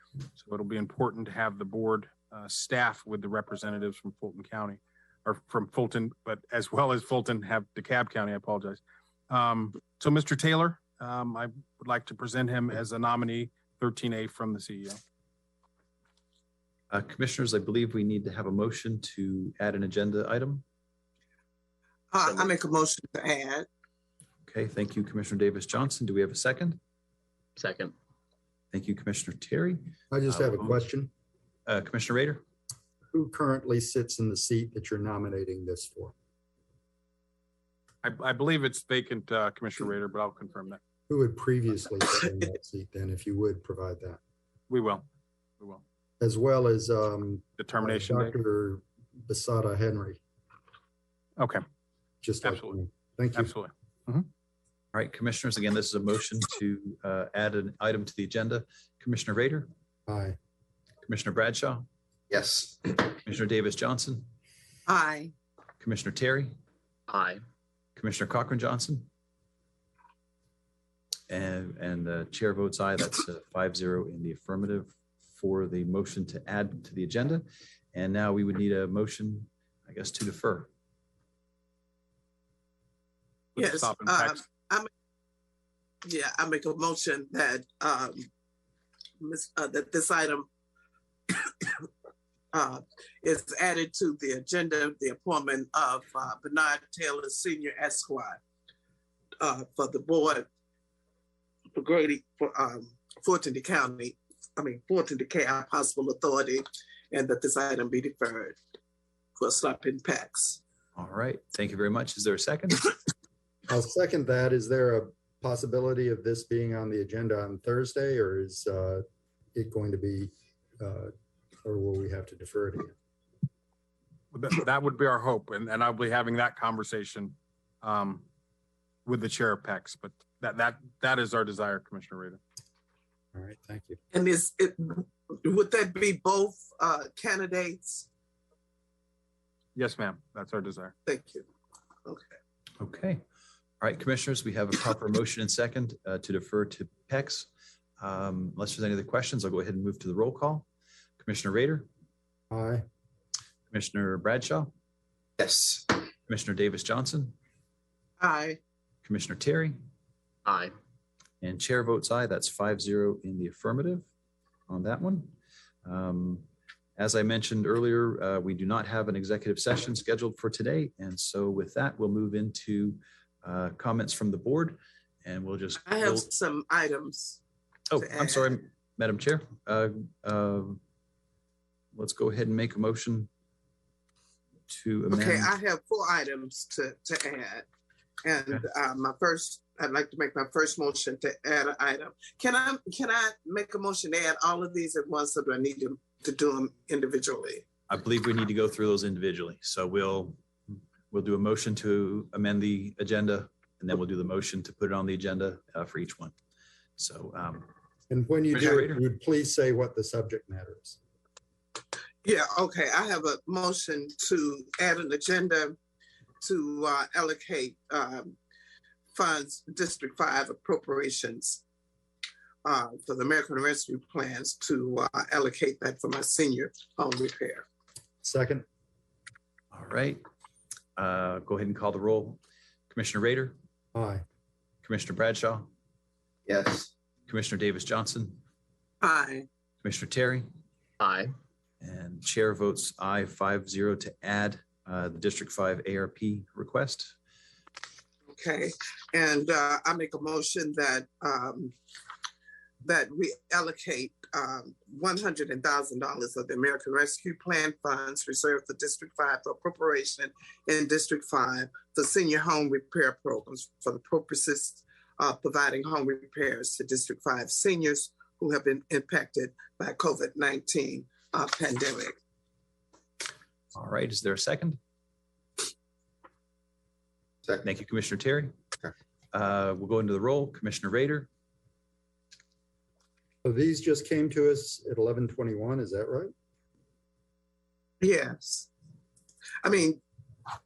So it'll be important to have the board uh, staff with the representatives from Fulton County or from Fulton, but as well as Fulton have DeKalb County, I apologize. Um, So Mr. Taylor, um, I would like to present him as a nominee thirteen A from the E CEO. Uh, Commissioners, I believe we need to have a motion to add an agenda item. Uh, I make a motion to add. Okay, thank you, Commissioner Davis Johnson. Do we have a second? Second. Thank you, Commissioner Terry. I just Uh, have a um, question. Uh, Commissioner Rader? Who currently sits in the seat that you're nominating this for? I, I believe it's vacant, uh, Commissioner Rader, but I'll confirm that. Who had previously sit in that seat then, if you would provide that? We will. We will. As well as um, Determination day. Dr. Basada Henry, Okay, just like. Absolutely. me. Thank you. absolutely. All right, Commissioners, again, this is a motion to uh, add an item to the agenda. Commissioner Rader, Aye. Commissioner Bradshaw, Yes. Commissioner Davis Johnson, Aye. Commissioner Terry, Aye. Commissioner Cochran Johnson. And, and the chair votes aye. That's uh, five zero in the affirmative for the motion to add to the agenda. And now we would need a motion, I guess, to defer. With the Yes, stop and uh, text. Yeah, I make a motion that, um, miss, uh, that this item uh, is added to the agenda, the appointment of, uh, Bernard Taylor Senior Esquire uh, for the board for Grady, for, um, Fulton County, I mean, Fulton DeKalb Hospital Authority, and that this item be deferred for stop impacts. All right. Thank you very much. Is there a second? I'll second that. Is there a possibility of this being on the agenda on Thursday or is uh, it going to be, uh, or will we have to defer it again? That, that would be our hope, and, and I'll be having that conversation, um, with the chair of PEX, but that, that, that is our desire, Commissioner Rader. All right, thank you. And is it, would that be both uh, candidates? Yes, ma'am, that's our desire. Thank you. Okay. All right, Commissioners, we have a proper motion and second uh, to defer to PEX. Um, Unless there's any other questions, I'll go ahead and move to the roll call. Commissioner Rader, Aye. Commissioner Bradshaw, Yes. Commissioner Davis Johnson, Aye. Commissioner Terry, Aye. And chair votes aye. That's five zero in the affirmative on that one. Um, As I mentioned earlier, uh, we do not have an executive session scheduled for today. And so with that, we'll move into uh, comments from the board and we'll just. I have some items. Oh, I'm sorry, Madam Chair. Uh, um, Let's go ahead and make a motion to Okay, amend. I have four items to, to add. And uh, my first, I'd like to make my first motion to add an item. Can I, can I make a motion to add all of these at once or do I need to, to do them individually? I believe we need to go through those individually. So we'll, we'll do a motion to amend the agenda and then we'll do the motion to put it on the agenda uh, for each one. So, um, And when you Commissioner do, Rader? you would please say what the subject matter is. Yeah, okay, I have a motion to add an agenda to uh, allocate um, funds, District Five appropriations uh, for the American Rescue Plans to uh, allocate that for my senior home repair. Second, all right. Uh, Go ahead and call the roll. Commissioner Rader, aye. Commissioner Bradshaw, Yes. Commissioner Davis Johnson, Aye, Commissioner Terry, Aye. and chair votes aye five zero to add uh, the District Five ARP request. okay, and uh, I make a motion that um, that we allocate um, one hundred and thousand dollars of the American Rescue Plan funds reserved for District Five for appropriation in District Five for senior home repair programs for the purposes of providing home repairs to District Five seniors who have been impacted by COVID nineteen uh, pandemic. All right, is there a second? Second. Thank you, Commissioner Terry. Uh, We'll go into the roll. Commissioner Rader, So these just came to us at eleven twenty-one, is that right? Yes. I mean,